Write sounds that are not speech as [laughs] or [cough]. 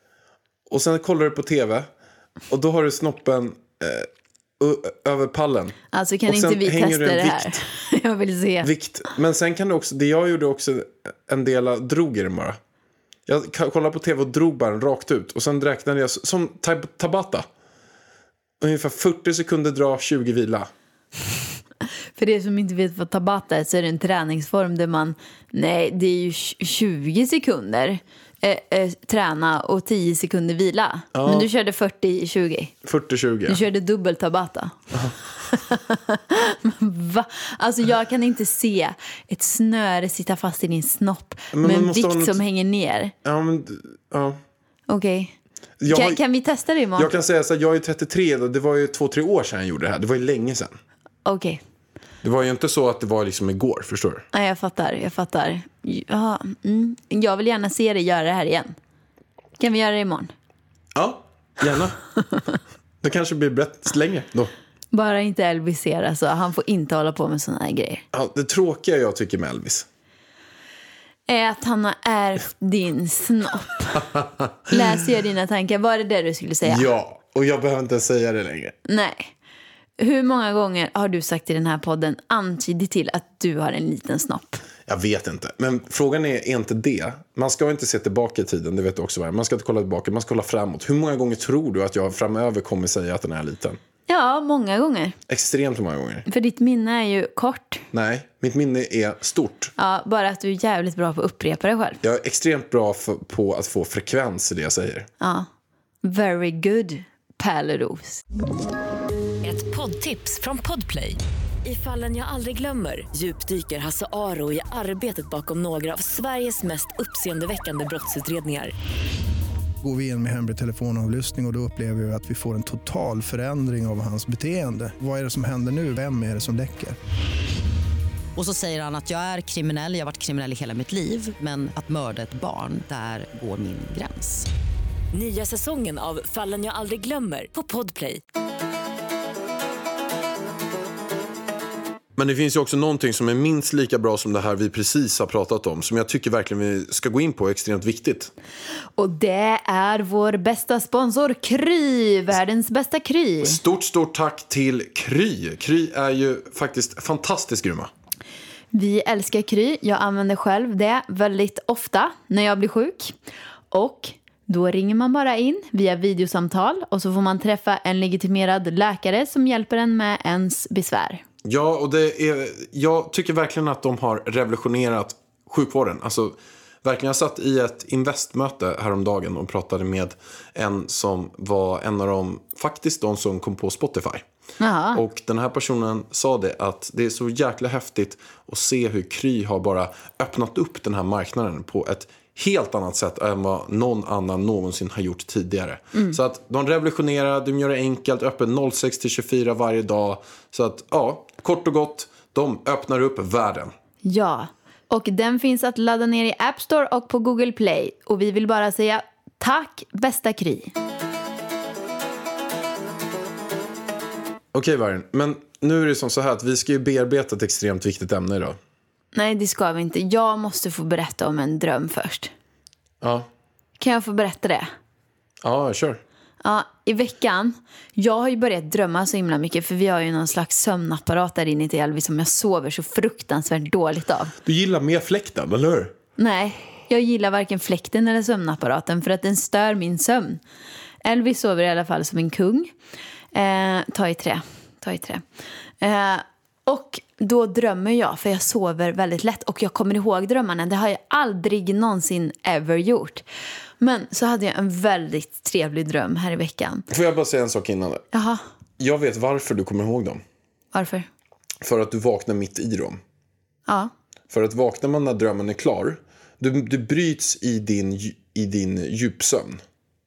Och sen kollar du på tv. Och då har du snoppen eh, ö- över pallen. Alltså kan Och sen inte vi hänger testa du en det här? vikt. [laughs] Jag vill se. Vikt. Men sen kan du också, det jag gjorde också en del, av- drog i den bara. Jag k- kollade på tv och drog bara den rakt ut. Och sen räknade jag, s- som tab- Tabata. Ungefär 40 sekunder dra, 20 vila. För er som inte vet vad tabata är så är det en träningsform där man, nej det är ju tj- 20 sekunder eh, eh, träna och 10 sekunder vila. Men du körde 40-20. 40-20. Du körde dubbel tabata. [laughs] Men Va? Alltså jag kan inte se ett snöre sitta fast i din snopp Men med man en måste ha vikt något- som hänger ner. Ja, men, d- ja. Okej. Jag, Kan, kan vi testa det imorgon? jag kan säga så här, jag är 33 och det var ju två, tre år sedan jag gjorde det här. Det var ju länge sedan. Okej. Det var ju inte så att det var liksom igår, förstår du? Nej, jag fattar. Jag fattar. Ja, mm. Jag vill gärna se dig göra det här igen. Kan vi göra det imorgon? Ja, gärna. det kanske blir brett längre då. Bara inte Elvis ser, alltså. Han får inte hålla på med såna här grejer. Ja, det tråkiga jag tycker med Elvis. Är att han har ärvt din snopp. Läser jag dina tankar? Var det det du skulle säga? Ja, och jag behöver inte ens säga det längre. Nej. Hur många gånger har du sagt i den här podden antydit till att du har en liten snopp? Jag vet inte. Men frågan är, är inte det. Man ska ju inte se tillbaka i tiden, det vet du också. va? Man ska inte kolla tillbaka, man ska kolla framåt. Hur många gånger tror du att jag framöver kommer säga att den är liten? Ja, många gånger. Extremt många gånger. För ditt minne är ju kort. Nej, mitt minne är stort. Ja, bara att du är jävligt bra på att upprepa dig själv. Jag är extremt bra f- på att få frekvens i det jag säger. Very good, Pärleros. Ett poddtips från Podplay. I fallen jag aldrig glömmer djupdyker Hasse Aro i arbetet bakom några av Sveriges mest uppseendeväckande brottsutredningar. Går vi in med hemlig telefonavlyssning och, och då upplever vi att vi får en total förändring av hans beteende. Vad är det som händer nu? Vem är det som läcker? Och så säger han att jag är kriminell, jag har varit kriminell i hela mitt liv men att mörda ett barn, där går min gräns. Nya säsongen av Fallen jag aldrig glömmer på Podplay. Men det finns ju också någonting som är minst lika bra som det här vi precis har pratat om. Som jag tycker verkligen vi ska gå in på, är extremt viktigt. Och det är vår bästa sponsor Kry, världens bästa Kry. Stort, stort tack till Kry. Kry är ju faktiskt fantastiskt grymma. Vi älskar Kry, jag använder själv det väldigt ofta när jag blir sjuk. Och då ringer man bara in via videosamtal och så får man träffa en legitimerad läkare som hjälper en med ens besvär. Ja, och det är, jag tycker verkligen att de har revolutionerat sjukvården. Alltså, verkligen, jag satt i ett investmöte häromdagen och pratade med en som var en av de, faktiskt de som kom på Spotify. Jaha. Och den här personen sa det att det är så jäkla häftigt att se hur Kry har bara öppnat upp den här marknaden på ett helt annat sätt än vad någon annan någonsin har gjort tidigare. Så att de revolutionerar, de gör det enkelt, öppen 06 till 24 varje dag. Så att ja, kort och gott, de öppnar upp världen. Ja, och den finns att ladda ner i App Store och på Google Play. Och vi vill bara säga tack bästa Kry. Okej Vargen, men nu är det som så här att vi ska ju bearbeta ett extremt viktigt ämne idag. Nej, det ska vi inte. Jag måste få berätta om en dröm först. Ja, Kan jag få berätta det? ja kör. Ja, i veckan. Jag har ju börjat drömma så himla mycket för vi har ju någon slags sömnapparat där inne till Elvis som jag sover så fruktansvärt dåligt av. Du gillar mer fläkten, eller hur? Nej, jag gillar varken fläkten eller sömnapparaten för att den stör min sömn. Elvis sover i alla fall som en kung. Eh, ta i trä, ta i trä. Eh, och då drömmer jag, för jag sover väldigt lätt och jag kommer ihåg drömmarna. Det har jag aldrig någonsin ever gjort. Men så hade jag en väldigt trevlig dröm här i veckan. Får jag bara säga en sak innan? Jaha, Jag vet varför du kommer ihåg dem. varför? För att du vaknar mitt i dem. Ja. För att vaknar man när drömmen är klar, du, du bryts i din, dju- i din djupsömn.